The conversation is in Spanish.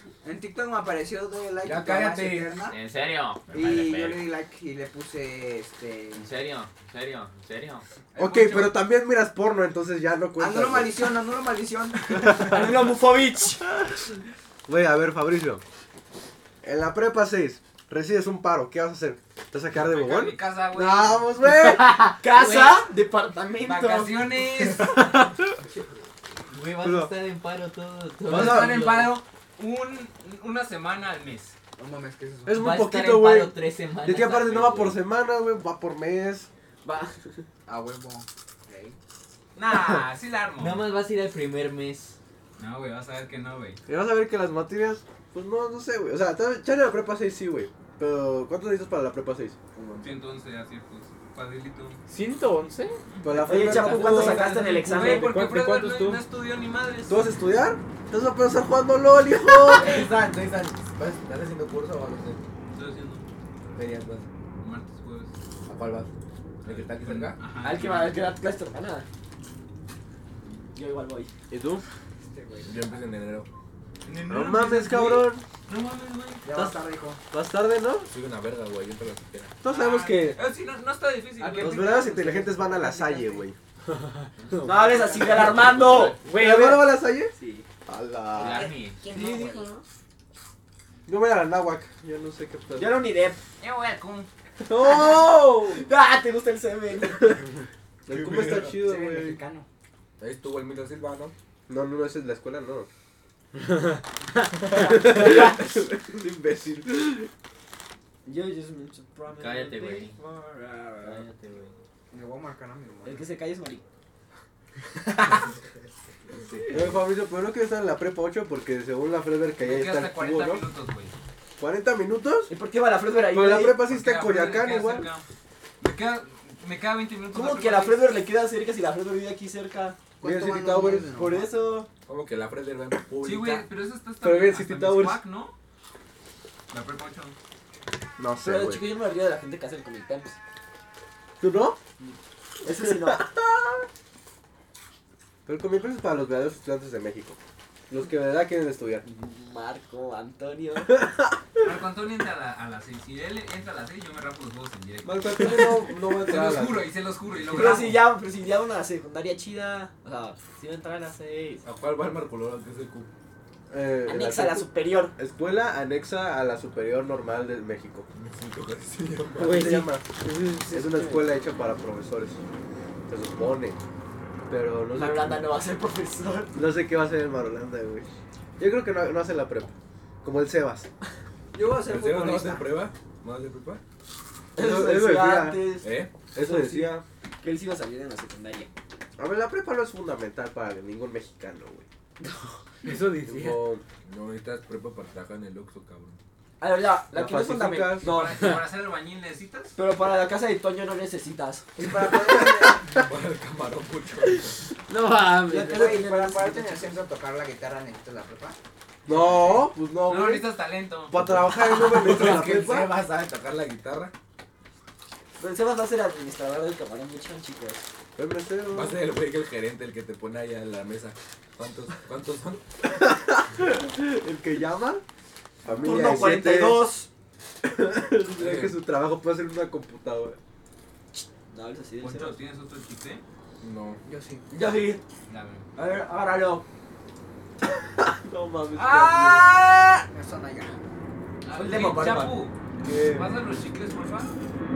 En TikTok me apareció de like Ya a tu mamá es cállate. eterna. ¿En serio? Me vale Y yo le verga. di like y le puse este. ¿En serio? ¿En serio? ¿En serio? Ok, pero también miras porno, entonces ya no cuenta. Anulo maldición, anulo maldición. Anula Mufovich. Güey, a ver, Fabricio. En la prepa 6, recibes un paro, ¿qué vas a hacer? ¿Te vas a quedar de Me cago en mi bobón? casa, güey. Vamos, güey. Casa, departamento. Vacaciones. Güey, vas a estar en paro todo. todo Vas a estar en paro un, una semana al mes. No mames, ¿qué es eso? Es muy Va a estar poquito, en güey. paro tres semanas Es que aparte al no va mes, por güey. semana, güey, va por mes. Va. A huevo. Ok. Nah, sí la armo. Nada más vas a ir al primer mes. No, güey, vas a ver que no, güey. Y vas a ver que las materias, pues no, no sé, güey. O sea, te vas a echar en la prepa 6 sí, güey. Pero, ¿cuántos necesitas para la prepa 6? 111 aciertos. Padrilito. 111. Para la Oye, prepa Chapo, tú- ¿cuánto sacaste en el Güey, examen? porque ¿Cuánto- Fred cuántos no, tú? no estudió ni madres. ¿Tú vas a estudiar? ¿Tú vas a pasar jugando LOL, hijo? Están, están. ¿Estás haciendo curso o algo así? Estoy haciendo ¿Qué días vas? martes, jueves. ¿A cuál vas? ¿El que está aquí cerca? Ajá. Al que va, al que da clase nada. Yo igual voy. ¿Y tú? Yo empecé en enero. En enero No empiezas, mames, güey. cabrón. No mames, güey. Ya va a estar, hijo. Más tarde, ¿no? Soy una verga, güey. Yo te lo supera. Todos sabemos Ah, que eh, sí, no, no está difícil. ¿A güey. qué los verdaderos inteligentes van a la salle, güey. No hables así del Armando. Güey, a ¿La ver. va a la salle? Sí. A la... El Army. Sí, dijo, ¿no? Yo voy a la náhuac. Yo no sé qué pedo. Yo era un IDEP. Yo voy al cum. ¡No! ¡Ah! ¿Te gusta el semen? El cum está chido, Semen güey. mexicano. Ahí estuvo el Milo Silva, ¿no? No, no, no, esa es la escuela, no. Imbécil. Yo just meant to promise Cállate, the güey. day for- Cállate, güey. Me voy a marcar a mi mamá. El que se calle es Mari. Oye, Fabricio, pero no quiero estar en la prepa 8 porque según la Fredberg que Me ahí queda está hasta el cubo, 40 ¿no? minutos, güey. ¿40 minutos? ¿Y por qué va la Fredber ahí? Pero la güey? prepa Ah, sí está en Porque a Fred le Coyoacán queda igual. cerca. Me queda, me queda 20 minutos. ¿Cómo que a la Fredber le queda cerca si la Fredber vive aquí cerca? Bien, ¿Cuánto sí, van está los bueno. niños? Por eso. Como que la Fred del Banco Sí, Pública. güey, pero eso está hasta, Pero bien, hasta City Towers. Miscuac, ¿no? La prepa 8. No sé, Pero, chico, güey. yo me río de la gente que hace el Comic Times. ¿Tú no? Eso sí no. Pero el comienzo es para los verdaderos estudiantes de México. Los que de verdad quieren estudiar. Marco, Antonio. Marco Antonio entra a la, a las 6. Si él entra a las 6, yo me rapo los huevos en directo. Marco Antonio no, no va a Se entrar a los la... juro, y se los juro, y lo Pero grabo. si ya, pero si ya una secundaria chida. O sea, si va a entrar a las 6. ¿A cuál va el Marcoloro? Que es el cubo. eh, Anexa a la superior. Escuela anexa a la superior normal de México. Me siento que se llama. ¿Cómo se llama? Es una escuela hecha para profesores. Se supone. Pero no sé, Marolanda no va a ser profesor. no sé qué va a hacer el Marolanda, güey. Yo creo que no, no hace la prepa. Como el Sebas. Yo voy a ser ¿El Sebas no va a hacer futbolista. prueba? ¿No va a hacer prepa? Eso- Eso eso decía. decía antes. ¿Eh? Eso decía. Que él sí iba a salir en la secundaria. A ver, la prepa no es fundamental para ningún mexicano, güey. Eso decía. Tipo, No necesitas prepa para trabajar en el Oxxo, cabrón. A ver, la, la La que no es fundamental. falsificas. No, Para, para hacer el bañil necesitas. pero para la casa de Toño no necesitas. Y para poder- Para el camarón mucho. No mames. La casa de güey, Toño para no pararte en necesitas. el centro a tocar la guitarra necesitas la prepa. No, pues no, No güey. necesitas talento. Para trabajar en Uber ¿Tú necesitas la crees que el prepa. Sebas sabe tocar la guitarra? Pero el Sebas va a ser administrador del camarón mucho, chicos. Ven, Brasil. Va a ser el güey que el gerente, el que te pone allá en la mesa. ¿Cuántos, cuántos son? El que llama. Familia Turno de 42. siete. Creo que su trabajo puede ser una computadora. No, es así del Poncho, Sebas. ¿tienes otro chiste? No. Yo sí. Ya vi. Dame. A ver, agárralo. No mames. ¡Ah! No son allá. Ah, Soy oye, de Mamalpa. Chapu, ¿Qué? ¿vas a los chicles, porfa?